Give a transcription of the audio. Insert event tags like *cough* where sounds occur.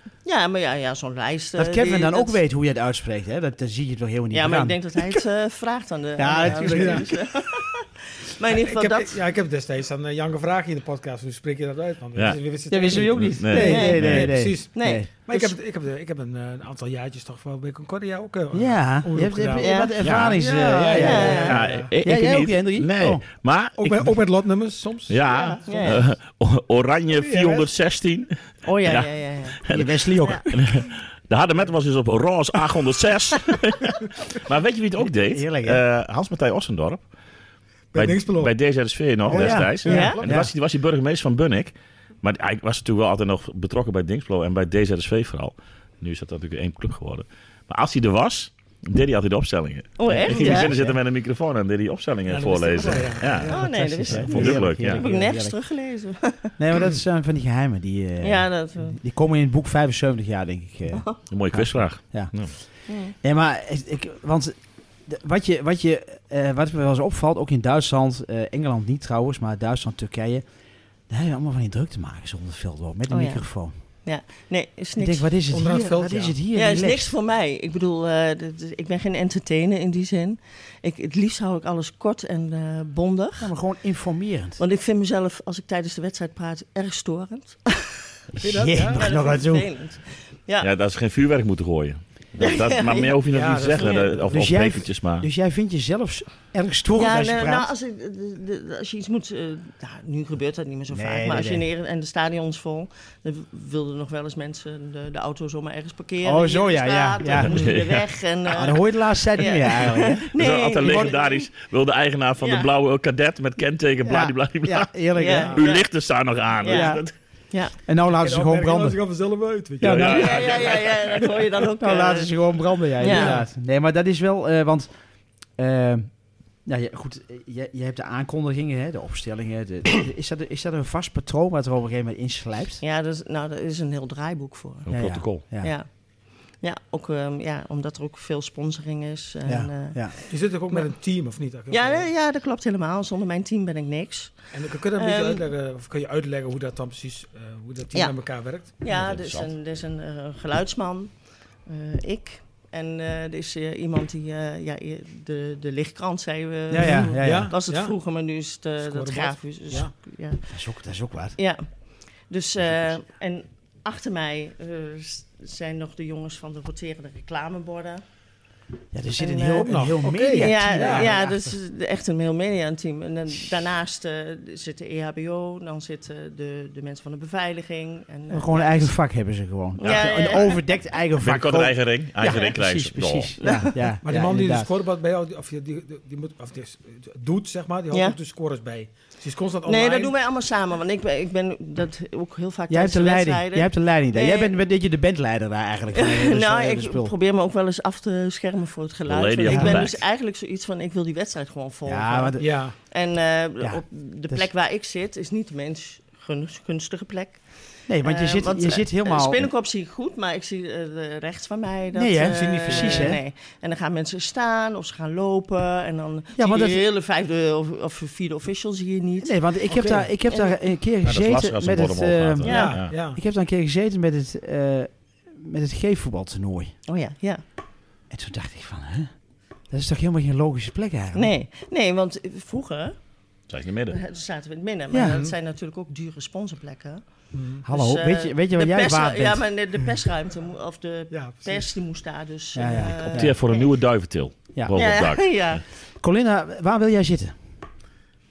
Ja, maar ja, ja zo'n lijst. eh, Dat Kevin die- dan ook dat- weet hoe je het uitspreekt, hè? Dat, dan zie je het wel helemaal niet Ja, maar aan. ik denk dat hij het eh, vraagt aan de... Ja, aan de- natuurlijk. aan de- *laughs* Maar in ieder Ik geval heb, dat. ja, ik heb destijds aan eh, Jan gevraagd hier in de podcast. Hoe spreek je dat uit? Want Ja. we wisten het Dat wisten we ook niet. Nee, Nee, nee, nee. precies. Nee. Nee. Maar ik Dus- heb, het- ik heb, de- ik heb een, eh, een aantal jaartjes toch wel bij Concordia ook. eh, Ja, je omroep hebt, je hebt- je gedaan. hebt wat ervaring. Ja. eh, Ja, ja, ja, Ja, Ja, ja. ik, ik Ja, jij ook, niet. Henry? Nee, Oh. maar... Ook, ik- met, ook met lotnummers soms. ja, Ja. eh, o- *laughs* Oranje 416. Oh ja, Ja. ja, ja. ja. Die Wesley ook. De harde metal was dus op Roos 806. maar weet je wie het ook deed? Heerlijk, hè? Eh, Hans-Matthij Ossendorp. Bij Dinxperlo. Bij DZSV nog Oh, ja. destijds. Ja? En Ja. dan was, hij- was hij burgemeester van Bunnik. Maar hij was natuurlijk wel altijd nog betrokken bij Dingsblo en bij DZSV vooral. Nu is dat natuurlijk één club geworden. Maar als hij er was, deed hij altijd de opstellingen. Oh, Hij echt? ging hij Ja? binnen zitten met een microfoon en deed hij opstellingen Ja, dat voorlezen. wist ik ook wel, Ja. ja. Oh nee, dat wist ik. hè? Vond ik leuk, ja. Heb ik nergens teruggelezen. Nee, maar dat zijn van die geheimen. Die, eh, Ja, Oh. dat. eh, die komen in het boek 75 jaar, denk ik. eh. Een mooie quizvraag. Nee, maar ik- ik, want de- wat, je, wat, je, eh, wat me wel eens opvalt, ook in Duitsland, eh, Engeland niet trouwens, maar Duitsland, Turkije. Daar hebben we allemaal van die druk te maken zonder het veld wel, met een Oh ja. microfoon. Nee, is Ik niks. denk, wat is het Onderaan hier? het veld, wat ja. is het hier? Ja, is Relaxed. niks voor mij. Ik bedoel, eh, dit- dit- ik ben geen entertainer in die zin. Ik, het liefst hou ik alles kort en eh, bondig. Ja, maar gewoon informerend. Want ik vind mezelf, als ik tijdens de wedstrijd praat, erg storend. Zie je dat? Jee, Ja. mag Ja, nog dat wat vind ik doen. vervelend. Ja, dat is geen vuurwerk moeten gooien. Dat, dat, maar meer hoef je nog Ja, niet te dat is zeggen. goed. eh, Of, Dus of jij- bekertjes maar. Dus jij vindt jezelf erg storend Ja, als je nou, praat? nou, als, ik, de- de- de- als je iets moet... eh, nou, nu gebeurt dat niet meer zo Nee, vaak. Maar nee, als je nee. neer en de stadion is vol... dan wilden nog wel eens mensen de, de auto zomaar ergens parkeren. Oh, hier zo, in de ja, ja, *laughs* straat, ja. en dan moest je weer weg. En, eh, Ah, dat hoor dus je de laatste tijd Ja. niet meer eigenlijk. hè? Dat is nee, altijd je wordt- legendarisch. Wil de eigenaar van Ja. de blauwe kadet met kenteken bladibladibla. Ja, eerlijk Ja. hè? *laughs* Uw lichten staan nog aan. Ja. Dat- En nou laten En ze gewoon opmerkingen branden. gaan vanzelf uit. Weet *laughs* je. Ja, wel. nou, Ja, ja, ja, ja, dat hoor je dan ook. Nou, eh, laten ze gewoon branden, ja, ja. inderdaad. Nee, maar dat is wel, eh, want... eh, ja, je- goed, eh, je, je hebt de aankondigingen, hè, de opstellingen. De, de- is, dat, is dat een vast patroon wat er op een gegeven moment inslijpt? Ja, dat is, nou, daar is een heel draaiboek voor. Een protocol. Ja, Ja. ja, Ja. ook ehm, ja, omdat er ook veel sponsoring is. En, eh, ja, ja. ja. Je zit toch ook met een team, of niet? Ja, nee, ja, dat klopt helemaal. Zonder mijn team ben ik niks. En kun je, dat een beetje Ehm, uitleggen, of kun je uitleggen hoe dat dan precies, eh, hoe dat team Ja. aan elkaar werkt? Ja, dat er is is een, er is een eh, geluidsman, eh, ik. En eh, er is eh, iemand die, eh, ja, eh, de, de lichtkrant, zei we. ja, ja, ja, Ja. Dat was het Ja. vroeger, maar nu is het eh, dat Scorebord. grafisch. dus- Ja. ja. Dat, is ook, dat is ook wat. Ja, dus eh, en achter mij eh, s- zijn nog de jongens van de roterende reclameborden. Ja, er zit een En, heel, eh, een heel Oké. media. ja, team, ja, ja. dus echt een heel mediateam. En dan, daarnaast eh, zit de EHBO, dan zitten de, de mensen van de beveiliging. En, eh, Gewoon een eigen vak hebben ze gewoon. Ja, ja, ja. Een overdekt eigen vak. Binnenkort een eigen ring. Eigen ja, ring krijgen precies, ze. precies. Ja, ja, *laughs* Maar ja, die man die dus de inderdaad. scorebord bij jou, die- of die, die, die, moet, of die doet, zeg maar, die houdt Ja. ook de scores bij. Dus die is constant online. nee, dat doen wij allemaal samen, want ik ben, ik ben dat ook heel vaak Jij hebt, tijdens de de leiding, jij wedstrijden. hebt de leiding daar. Jij Nee. bent een beetje de bandleider daar *laughs* eigenlijk. van het hele- nou, hele ik spul. probeer me ook wel eens af te schermen voor het geluid. Lady want of ik the ben Black. dus eigenlijk zoiets van, ik wil die wedstrijd gewoon volgen. Ja, maar de- Ja, En eh, Ja, op de dus- plek waar ik zit is niet de mens gun- gunstige plek. nee, want je, Eh, zit, want, je eh, zit eh, helemaal... Spinnenkop zie ik goed, maar ik zie eh, de- rechts van mij. Dat, Nee, hè? eh, Zie je niet precies, hè? Nee. En dan gaan mensen staan of ze gaan lopen. En dan maar ja, zie je dat- de hele vijfde of, of vierde official zie je niet. Nee, want ik heb, Oké. daar, ik heb En- daar een keer Ja, dat is gezeten lastig als een met bord het... omhoog gaat. eh, hè. ja. Ja. ja. ik heb daar een keer gezeten met het, eh met het G-voetbaltoernooi. Oh ja, ja. En toen dacht ik van, hè? Dat is toch helemaal geen logische plek eigenlijk? Nee, nee want vroeger Zijn ze in het midden. eh, zaten we in het midden. Maar Ja. dat zijn natuurlijk ook dure sponsorplekken. Hallo, Dus, eh, weet, je, weet je wat de jij pers- waard bent? Ja, maar de, de persruimte mo- of de Ja, precies. pers die moest daar dus... Ja, ja, eh, klopt. Opteer voor een nieuwe duiventil. Ja. Boven op het *laughs* ja, dak. *laughs* ja. Colinda, waar wil jij zitten?